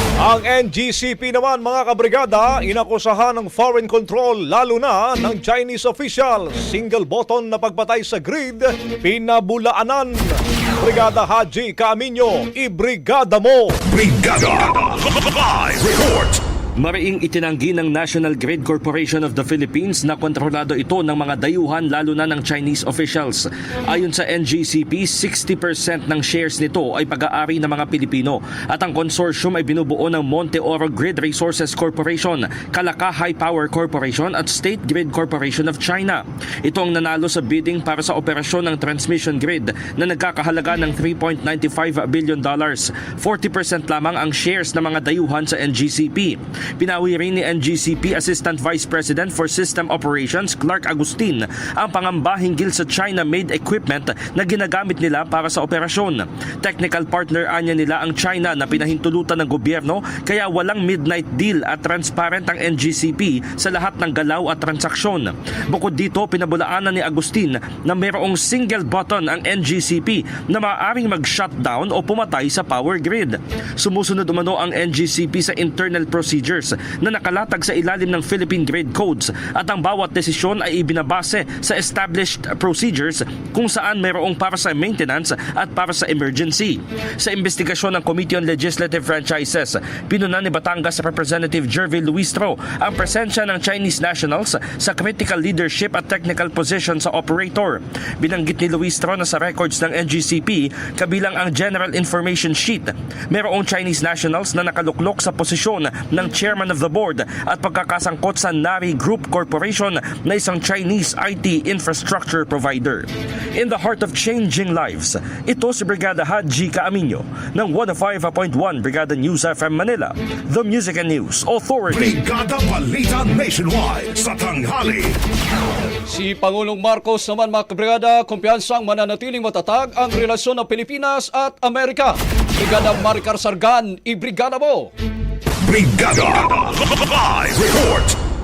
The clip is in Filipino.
Ang NGCP naman mga kabrigada, inakusahan ng foreign control lalo na ng Chinese official. Single button na pagpatay sa grid, pinabulaanan. Brigada Haji Kaaminyo, ibrigada mo! Brigada Live Report. Mariing itinanggi ng National Grid Corporation of the Philippines na kontrolado ito ng mga dayuhan lalo na ng Chinese officials. Ayon sa NGCP, 60% ng shares nito ay pag-aari ng mga Pilipino at ang consortium ay binubuo ng Monte Oro Grid Resources Corporation, Kalaka High Power Corporation at State Grid Corporation of China. Ito ang nanalo sa bidding para sa operasyon ng transmission grid na nagkakahalaga ng 3.95 billion dollars. 40% lamang ang shares ng mga dayuhan sa NGCP. Pinawi rin ni NGCP Assistant Vice President for System Operations Clark Agustin ang pangamba hinggil sa China-made equipment na ginagamit nila para sa operasyon. Technical partner anya nila ang China na pinahintulutan ng gobyerno kaya walang midnight deal at transparent ang NGCP sa lahat ng galaw at transaksyon. Bukod dito, pinabulaanan ni Agustin na mayroong single button ang NGCP na maaaring mag-shutdown o pumatay sa power grid. Sumusunod umano ang NGCP sa internal procedures na nakalatag sa ilalim ng Philippine Grid Codes at ang bawat desisyon ay ibinabase sa established procedures kung saan mayroong para sa maintenance at para sa emergency. Sa investigasyon ng Committee on Legislative Franchises, pinunan ni Batangas Representative Jervil Luistro ang presensya ng Chinese nationals sa critical leadership at technical position sa operator. Binanggit ni Luistro na sa records ng NGCP kabilang ang General Information Sheet. Mayroong Chinese nationals na nakaluklok sa posisyon ng chairman of the board at pagkakasangkot sa Nari Group Corporation na isang Chinese IT infrastructure provider. In the heart of changing lives, ito si Brigada Haji Kaaminyo ng 105.1 Brigada News FM Manila, The Music and News Authority. Brigada Balita Nationwide sa tanghali. Si Pangulong Marcos naman mga kabrigada, kumpiyansang mananatiling matatag ang relasyon ng Pilipinas at Amerika. Brigada Maricar Sargan, ibrigada mo! Brigada Live Report.